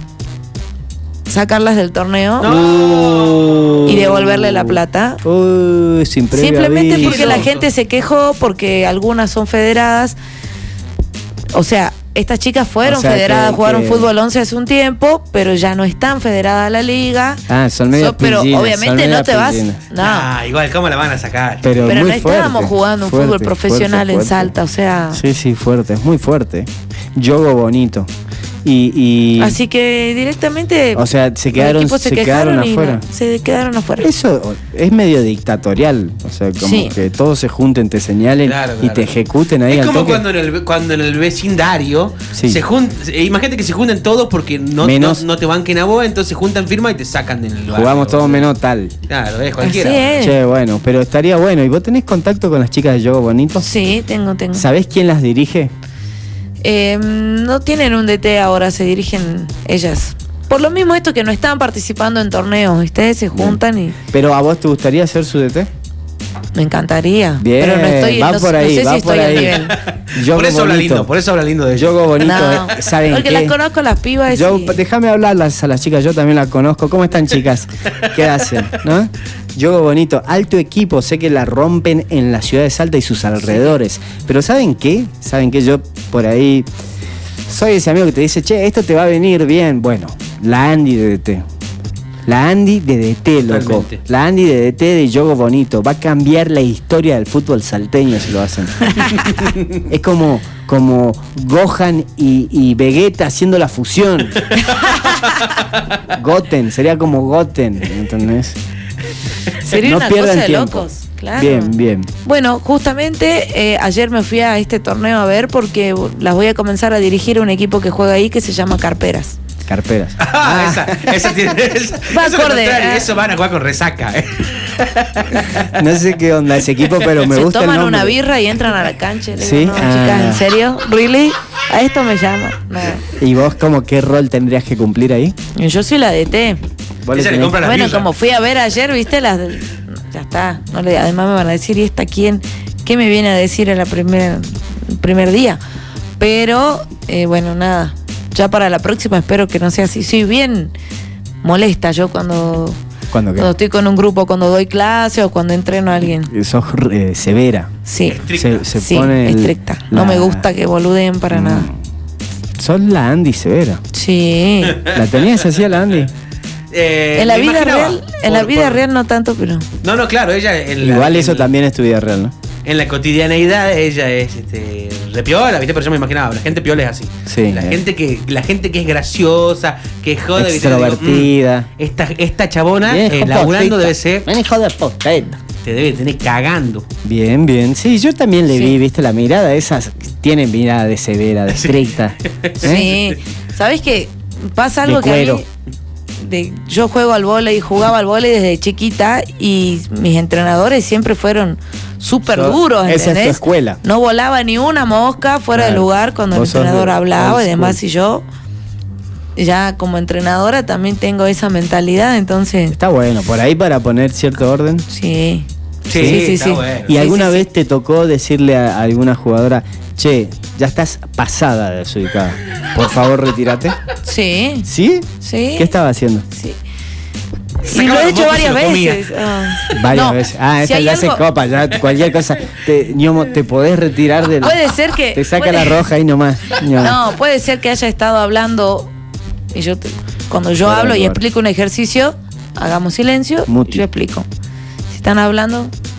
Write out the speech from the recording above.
sacarlas del torneo No. y devolverle la plata. Oh. Uy, sin previo Simplemente aviso. porque la gente se quejó, porque algunas son federadas. O sea, estas chicas fueron O sea, federadas, que- jugaron que- fútbol 11 hace un tiempo, pero ya no están federadas a la liga. Ah, son medio So- pero pillinas, son obviamente medio no te vas. pillinas. No. Ah, igual, ¿cómo la van a sacar? Pero, pero muy no estábamos fuerte, jugando un fuerte, fútbol profesional fuerte, fuerte. en Salta, o sea. Sí, sí, fuerte, es muy fuerte. Yogo bonito. Y, y- Así que directamente. O sea, se los quedaron- equipos se quejaron quedaron y afuera. no- se quedaron afuera. Eso es medio dictatorial. O sea, como Sí. que todos se junten, te señalen Claro, y claro. te ejecuten ahí es al como toque. cuando en, el, cuando en el vecindario Sí. se juntan, imagínate que se juntan todos porque no, Menos- no, no te banquen a vos, entonces juntan firma y te sacan del lugar. Jugamos todos menos tal. Claro, es cualquiera. Así es. Che, bueno, pero estaría bueno. ¿Y vos tenés contacto con las chicas de Yogo Bonito? Sí, tengo, tengo. ¿Sabés quién las dirige? Eh, no tienen un DT ahora, se dirigen ellas. Por lo mismo esto que no están participando en torneos, ¿viste? Se juntan y Pero a vos te gustaría ser su DT? me encantaría. Bien, pero no estoy, va no, por no ahí, sé va si estoy por al ahí. nivel. Yogo por eso habla Bonito. lindo, por eso habla lindo de yo. Yogo Bonito, No, eh, ¿saben porque qué? las conozco las pibas. Yo, y- déjame hablarlas a las chicas, yo también las conozco. ¿Cómo están, chicas? ¿Qué hacen? ¿No? Yogo Bonito, alto equipo, sé que la rompen en la ciudad de Salta y sus alrededores. Pero ¿saben qué? ¿Saben qué? Yo por ahí soy ese amigo que te dice, che, esto te va a venir bien. Bueno, la Andy de DT. La Andy de DT, loco. Totalmente. La Andy de DT de Yogo Bonito. Va a cambiar la historia del fútbol salteño si lo hacen. es como, como Gohan y, y Vegeta haciendo la fusión. Goten, sería como Goten, ¿entendés? Sería No una pierdan cosa de tiempo. locos. Claro. Bien, bien. Bueno, justamente eh, ayer me fui a este torneo a ver porque las voy a comenzar a dirigir a un equipo que juega ahí que se llama Carperas. Carperas. Ah, esa, esa tiene. esa- eso, Va es lo acorde, contrario, eh. eso van a jugar con resaca. eh. Ah, No sé qué onda ese equipo, pero me se gusta el toman nombre. una birra y entran a la cancha. Le digo, Sí. no, Ah. chicas, ¿en serio? ¿Really? A esto me llama. No. ¿Y vos como qué rol tendrías que cumplir ahí? Y Yo soy la DT. ¿Vos Ella le tenés- compra la- Las Bueno, birras. como fui a ver ayer, viste, las ya está. No le, además me van a decir, ¿y esta quién? ¿Qué me viene a decir en la primer, el primer día? Pero, eh, bueno, nada. Ya para la próxima espero que no sea así. Soy bien molesta yo cuando, ¿Cuándo cuando qué? estoy con un grupo, cuando doy clase o cuando entreno a alguien. Sos eh, severa. Sí. Estricta. Se, se sí, pone el- estricta. No la- me gusta que boluden para Mm. nada. Sos la Andy severa. Sí. ¿La tenías así a la Andy? Eh, en la me vida imaginaba, real, en la por- vida por- real no tanto, pero No, no, claro, ella. En la- Igual en- eso también es tu vida real, ¿no? En la cotidianeidad ella es este, re piola, ¿viste? Pero yo me imaginaba, la gente piola es así. Sí, La, eh. gente, que, la gente que es graciosa, que jode, ¿viste? Yo digo, Extrovertida. "Mm, esta, esta chabona eh, laburando debe ser. hijo de posteta. Te debe tener cagando. Bien, bien. Sí, yo también le Sí. vi, viste, la mirada. Esas tienen mirada de severa, de estricta. ¿Eh? sí. ¿Sabes qué? Pasa algo De que a mí- cuero. de- yo juego al vóley, jugaba al vóley desde chiquita y mis entrenadores siempre fueron súper Yo- duros, esa es tu ¿entendés? escuela. No volaba ni una mosca fuera Claro. del lugar cuando el Vos sos entrenador de hablaba old y demás school. y yo ya como entrenadora también tengo esa mentalidad, entonces Está bueno, por ahí para poner cierto orden. sí. Sí, está bueno. ¿Y Sí, alguna sí, sí. vez te tocó decirle a a alguna jugadora, che, ya estás pasada de desubicada? Por favor, retírate. Sí, ¿Sí? sí. ¿Qué estaba haciendo? Sí. Y Sacaba lo he los hecho mocos y varias lo comía. veces. Ah. Varias No, veces. Ah, si esta hay ya se algo- copa, ya cualquier cosa. Te, ñomo, te podés retirar del. Puede ser que- Te saca puede- la roja ahí nomás. ñomo. No, puede ser que haya estado hablando y yo te- cuando yo Fuera hablo de y lugar. explico un ejercicio, hagamos silencio, Muti. y yo explico. Si están hablando,